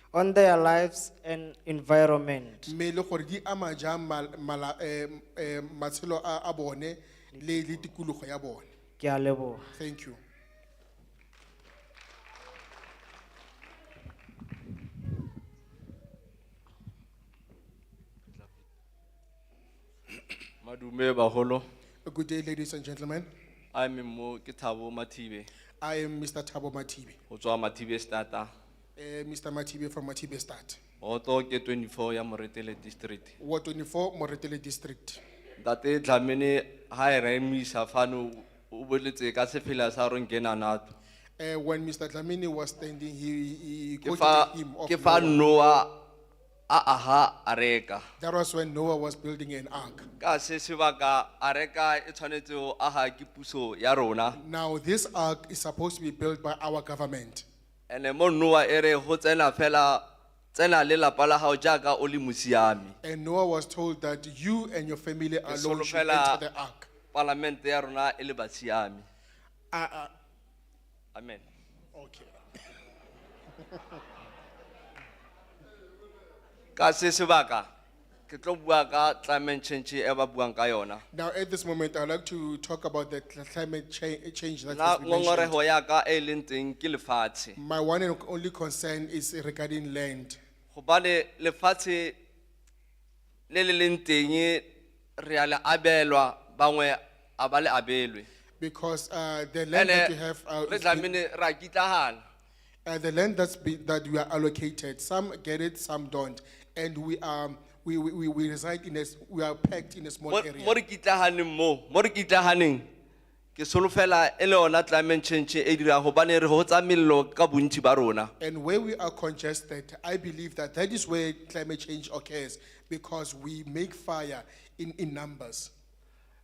on their lives and environment. mme le gore di ama jang mal- mala- eh, eh, matshelo a a bone le le tikologo ya bone Ke a leboha. thank you Madume baholo, good day ladies and gentlemen I am mo ke Thabo Mathibe, i am mr tabo matibe ho tswa Mathibe starter. eh, mr matibe from matibe start Oto ke twenty-four ya Moretele district. ward twenty-four moretele district Ntate Dlamini, ha e re emisa fano, o boletse ka sefela sa rona kena nato. Eh, when mr dlamini was standing he- he he Ke quoted fa, the hymn of ke fa Noah. Noah, a aha areka. that was when noah was building an ark Ka se sebaka areka e tshwanetse ho aha ke puso ya rona. now this ark is supposed to be built by our government Ene mo Noah ere ho tsena fela, tsena le lapa la hao jaaka o le musiami. And Noah was told that you and your family alone should solofela- enter the ark. Parlamente ya rona e le basiami. Ah, Amen. ah, okay. ka se sebaka ke tlo bua ka climate change e ba buang ka yona Now, at this moment, I'd like to talk about the cl- climate cha- change that na has been mentioned. ngongorego ya ka e leng teng ke lefatshe My one and only concern is regarding land. gobane lefatshe le le leng teng re a le abelwa bangwe a ba le abelwe Because uh, the land that you ande have, uh, re is being- tlamene ra kitlagana uh, the land that's been, that we are allocated, some get it, some don't. And we are, we, we, we- we reside in a, s- we are packed in a small mo area. re kitlaganeng mo mo re kitlaganeng ke solofela e le yona climate change e dirang gobane re go tsa melelo ka bontsi ba rona And where we are congested, I believe that that is where climate change occurs because we make fire in, in numbers.